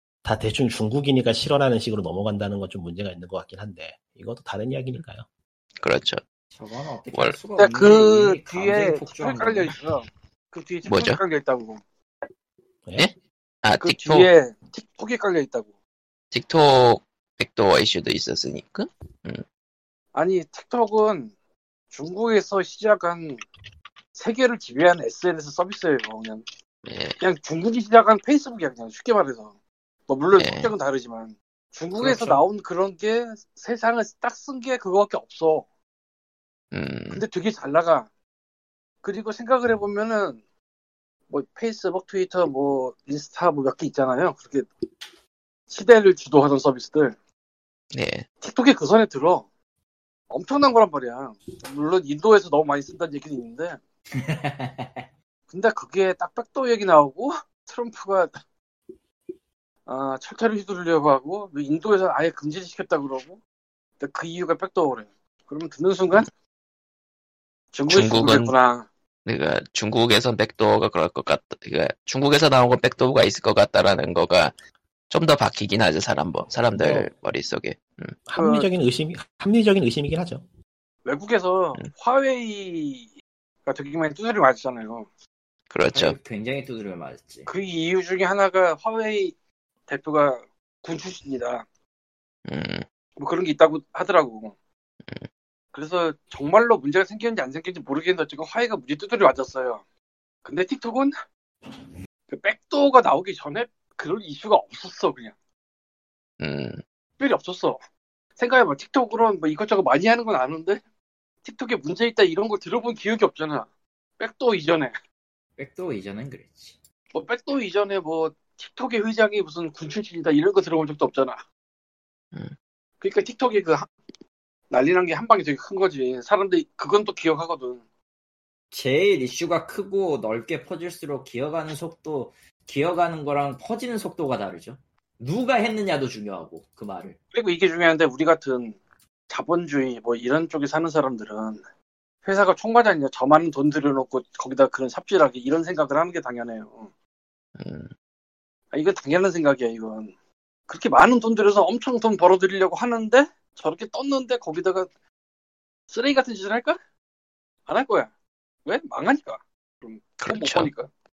다 대충 중국이니까 싫어하는 식으로 넘어간다는 건 좀 문제가 있는 것 같긴 한데 이것도 다른 이야기니까요. 그렇죠. 저건 어떻게 월- 할 수가 근데 없는 그 음, 일이 뒤에 감정이 폭주한 책깔려 거네. 있어. 그 뒤에 책이 뭐죠? 깔려 있다고. 아, 그 틱톡 뒤에 틱톡이 깔려 있다고. 틱톡 백도어 이슈도 있었으니까. 아니 틱톡은 중국에서 시작한 세계를 지배하는 SNS 서비스예요. 그냥 예. 그냥 중국이 시작한 페이스북이야 그냥 쉽게 말해서. 뭐 물론 네. 성격은 다르지만 중국에서 그렇죠. 나온 그런 게 세상을 딱 쓴 게 그거밖에 없어. 음, 근데 되게 잘 나가. 그리고 생각을 해보면은 뭐 페이스북, 트위터, 뭐 인스타 뭐 몇 개 있잖아요. 그렇게 시대를 주도하는 서비스들. 예. 틱톡이 그 선에 들어. 엄청난 거란 말이야. 물론 인도에서 너무 많이 쓴다는 얘기는 있는데. 근데 그게 딱 백도 얘기 나오고 트럼프가 아, 철퇴를 휘두르려고 하고 인도에서 아예 금지를 시켰다 그러고 근데 그 이유가 백도어래. 그러면 듣는 순간 중국이 중국은- 중국이구나. 그러니까 중국에선 백도어가 그럴 것 같다. 그러니까 중국에서 나온 건 백도어가 있을 것 같다라는 거가 좀 더 박히긴 하죠 사람 뭐 사람들 머릿속에. 합리적인 의심이 합리적인 의심이긴 하죠. 외국에서 음. 화웨이가 되게 많이 두드려 맞았잖아요. 그렇죠. 굉장히 두드려 맞았지. 그 이유 중에 하나가 화웨이 대표가 군 출신이다. 음, 뭐 그런 게 있다고 하더라고. 그래서 정말로 문제가 생기는지 안 생기는지 모르겠는데 지금 화해가 무지 두드려 맞았어요. 근데 틱톡은 그 백도어가 나오기 전에 그럴 이슈가 없었어 그냥 음, 특별히 없었어. 생각해봐 틱톡으로는 뭐 이것저것 많이 하는 건 아는데 틱톡에 문제 있다 이런 걸 들어본 기억이 없잖아. 백도어 이전에. 백도어 이전엔 그랬지. 뭐 백도 이전에 뭐 틱톡의 회장이 무슨 군출신이다 이런 거 들어본 적도 없잖아. 음. 그러니까 틱톡이 그 하- 난리 난 게 한 방이 되게 큰 거지. 사람들이 그건 또 기억하거든. 제일 이슈가 크고 넓게 퍼질수록 기어가는 속도, 기어가는 거랑 퍼지는 속도가 다르죠. 누가 했느냐도 중요하고 그 말을. 음, 그리고 이게 중요한데 우리 같은 자본주의 뭐 이런 쪽에 사는 사람들은 회사가 총과장이냐 저 많은 돈 들여놓고 거기다 그런 삽질하기 이런 생각을 하는 게 당연해요. 음. 아, 이건 당연한 생각이야 이건. 그렇게 많은 돈 들여서 엄청 돈 벌어들이려고 하는데 저렇게 떴는데 거기다가 쓰레기 같은 짓을 할까? 안 할 거야. 왜? 망하니까. 돈 못 그렇죠. 버니까.